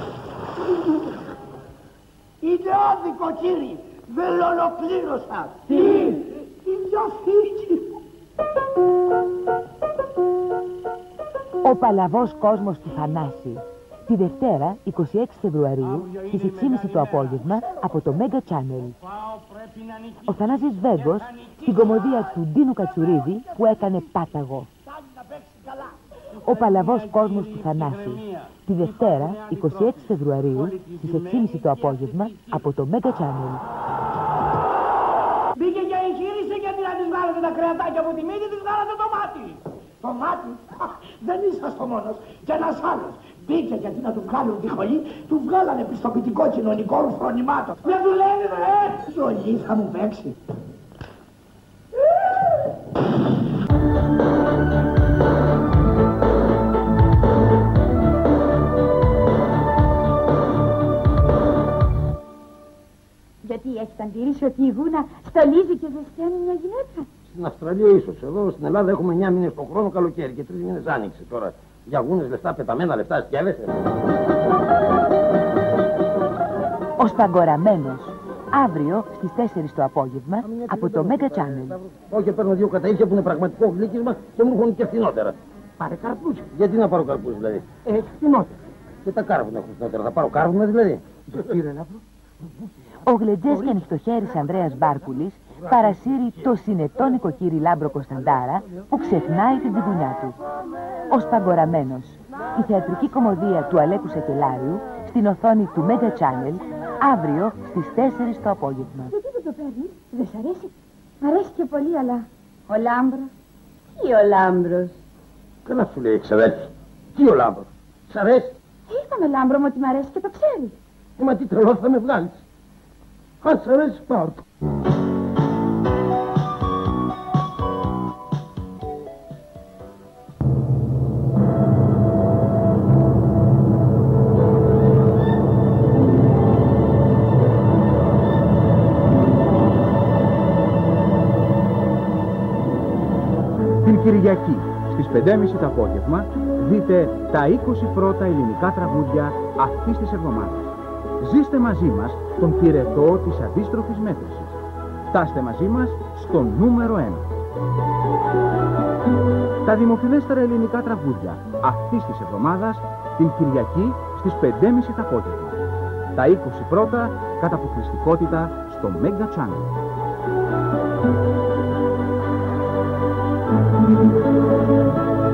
νοικοκύρη. Δεν ολοκλήρωσα. Τι; Η διαθήκη. Ο παλαβός κόσμος του Θανάση. Τη Δευτέρα, 26 Φεβρουαρίου, στις 6.30 το απόγευμα, από το Mega Channel. Ο Θανάσης Βέγκος, στην κομμωδία του Ντίνου Κατσουρίδη, που έκανε πάταγο. Ο παλαβός κόσμος του Θανάση. Τη Δευτέρα, 26 Φεβρουαρίου, στις 6.30 το απόγευμα, από το Mega Channel. Μπήκε για εγχείρηση γιατί να της βγάλετε τα κρεατάκια από τη μύτη της βγάλατε το μάτι. Το μάτι; Χα, Δεν είσαστε ο μόνος. Και ένας άλλος. Μπήκε γιατί να του βγάλουν τη χολή, του βγάλανε πιστοποιητικό κοινωνικό φρονημάτων. Δεν του λένε ρε. Ζωή θα μου παίξει. Γιατί έχετε αντιρρήσει ότι η γούνα στολίζει και ζεσταίνει μια γυναίκα. Στην Αυστραλία ίσως. Εδώ στην Ελλάδα έχουμε 9 μήνες το χρόνο καλοκαίρι και 3 μήνες άνοιξε τώρα. Για γούνες λεφτά, πεταμένα λεφτά, σκέφτεσαι. Ο Σπαγκοραμένος. Αύριο στις 4 το απόγευμα, από το Mega Channel. Όχι, παίρνω δύο καταήρια που είναι πραγματικό γλύκισμα και μου έρχονται και φθηνότερα. Πάρε καρπούζι. Γιατί να πάρω καρπούζι δηλαδή; Έχει φθηνότερα. Και τα κάρβουνα έχουν φθηνότερα. Θα πάρω κάρβουνα δηλαδή; Γιατί ρε λαμπρό. Ο γλεντζές και ανοιχτοχέρης Ανδρέας Μπάρκουλης παρασύρει το συνετό νοικοκύρι Λάμπρο Κωνσταντάρα που ξεχνάει την τσιγκουνιά του. Ο Σπαγκοραμένος. Η θεατρική κομμωδία του Αλέκου Σακελάριου στην οθόνη του Mega Channel αύριο στις 4 το απόγευμα. Γιατί δεν το παίρνει, δεν σ' αρέσει. Μ' αρέσει και πολύ, αλλά ο Λάμπρος. Τι ο Λάμπρος. Καλά σου λέει εξαδέλφη. Τι ο λάμπρος. Σ' αρέσει. Είπαμε Λάμπρο μου ότι μ' αρέσει και το ξέρεις. Ε, μα τι τρελό θα με βγάλεις. Αν σ' αρέσει, πάρ' το. Την Κυριακή στις 5.30 το απόγευμα δείτε τα 20 πρώτα ελληνικά τραγούδια αυτής της εβδομάδας. Ζήστε μαζί μας τον πυρετό της αντίστροφης μέτρησης. Φτάστε μαζί μας στο νούμερο 1. Τα δημοφιλέστερα ελληνικά τραγούδια αυτής της εβδομάδας την Κυριακή στις 5.30 το απόγευμα. Τα 20 πρώτα κατά αποκλειστικότητα στο Mega Channel.